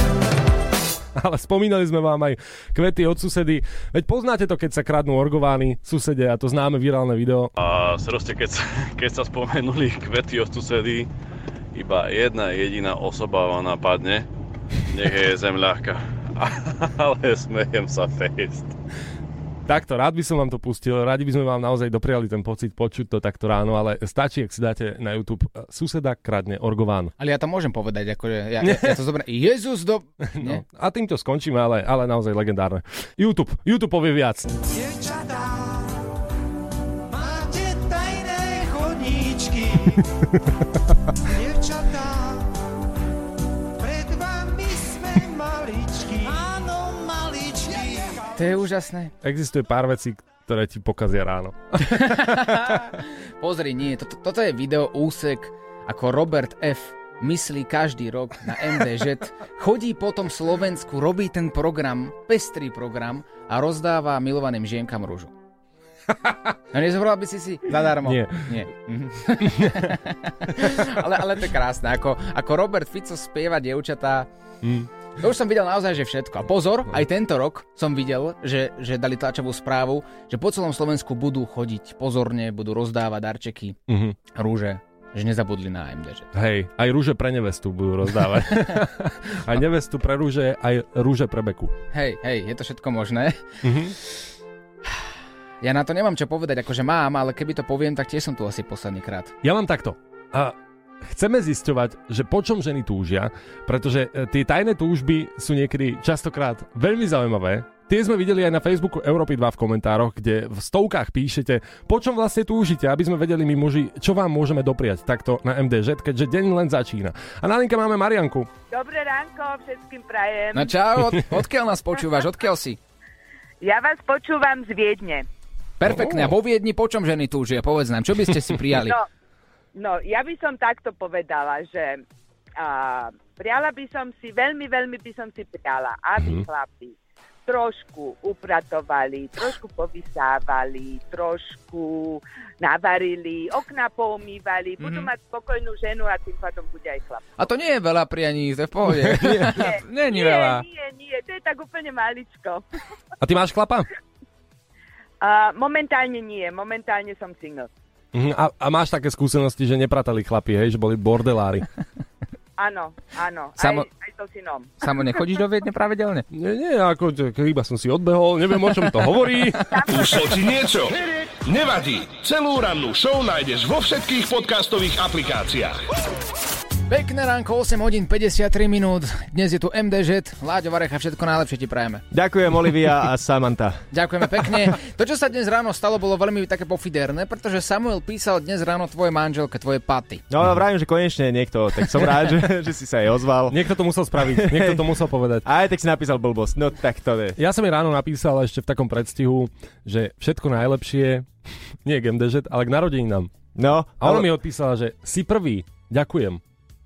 Ale spomínali sme vám aj kvety od susedy. Veď poznáte to, keď sa kradnú orgovány susede a to známe virálne video. A proste, keď, keď sa spomenuli kvety od susedy, iba jedna jediná osoba vám napadne, nech je zem ľahká. Ale smejem sa fest. Takto, rád by som vám to pustil, rádi by sme vám naozaj dopriali ten pocit počuť to takto ráno, ale stačí, ak si dáte na YouTube eh, suseda kradne orgován. Ale ja to môžem povedať, akože ja, ja, ja to zoberiem. Jezus do... No, a týmto skončíme, ale, ale naozaj legendárne. YouTube, YouTube povie viac. Máte tajné chodníčky, To je úžasné. Existuje pár vecí, ktoré ti pokazia ráno. Pozri, nie, toto, toto je video úsek, ako Robert F. myslí každý rok na MDŽ, chodí po tom Slovensku, robí ten program, pestrý program a rozdáva milovaným žienkam rúžu. No nezobral by si si zadarmo? Nie. Nie. Mhm. ale, ale to je krásne. Ako, ako Robert Fico spieva dievčatá. Mm. To už som videl naozaj, že všetko. A pozor, aj tento rok som videl, že, že dali tlačovú správu, že po celom Slovensku budú chodiť pozorne, budú rozdávať darčeky, Mhm. rúže, že nezabudli na MDŽ. Hej, aj rúže pre nevestu budú rozdávať. aj nevestu pre rúže, aj rúže pre beku. Hej, hej, je to všetko možné. Mhm. Ja na to nemám čo povedať, akože mám, ale keby to poviem, tak tiež som tu asi posledný krát. Ja mám takto. A chceme zisťovať, že po čom ženy túžia, pretože e, tie tajné túžby sú niekedy častokrát veľmi zaujímavé. Tie sme videli aj na Facebooku Európy 2 v komentároch, kde v stovkách píšete, po čom vlastne túžite, aby sme vedeli my muži, čo vám môžeme dopriať takto na MDŽ, keďže deň len začína. A na linke máme Marianku. Dobré ránko, všetkým prajem. No čau, od, odkiaľ nás počúvaš, odkiaľ si? Ja vás počúvam z Viedne. Perfektne, a vo Viedni po čom ženy túžia? Povedz nám, čo by ste si prijali? No, no, ja by som takto povedala, že a, priala by som si, veľmi, veľmi by som si priala, aby Mhm. chlapi trošku upratovali, trošku povysávali, trošku navarili, okna poumývali, budú Mhm. mať spokojnú ženu a tým pádom bude aj chlap. A to nie je veľa prianí, to je v pohode. nie, nie, nie, veľa. nie, nie, to je tak úplne maličko. A ty máš chlapa? A, momentálne nie, momentálne som single. Mhm, A, a máš také skúsenosti, že nepratali chlapi, hej, že boli bordelári. Áno, áno, Samo- aj, aj so synom. Samo, nechodíš do Viedne pravidelne? Nie, nie, ako iba som si odbehol, neviem o čom to hovorí. Ušlo ti niečo? Nevadí. Celú rannú show nájdeš vo všetkých podcastových aplikáciách. Pekné ránko, 8 hodín 53 minút. Dnes je tu MDŽ, Láďo Varecha, všetko najlepšie ti prajeme. Ďakujem Olivia a Samantha. Ďakujeme pekne. To, čo sa dnes ráno stalo, bolo veľmi také pofiderné, pretože Samuel písal dnes ráno tvojej manželke, tvojej paty. No ale vravím, že konečne niekto, tak som rád, že, že si sa jej ozval. Niekto to musel spraviť, niekto to musel povedať. Aj tak si napísal blbosť, no tak to je. Ja som jej ráno napísal ešte v takom predstihu, že všetko najlepšie, nie k MDŽ, ale k narodeninám. No, A ona ale- mi odpísala, že si prvý, ďakujem.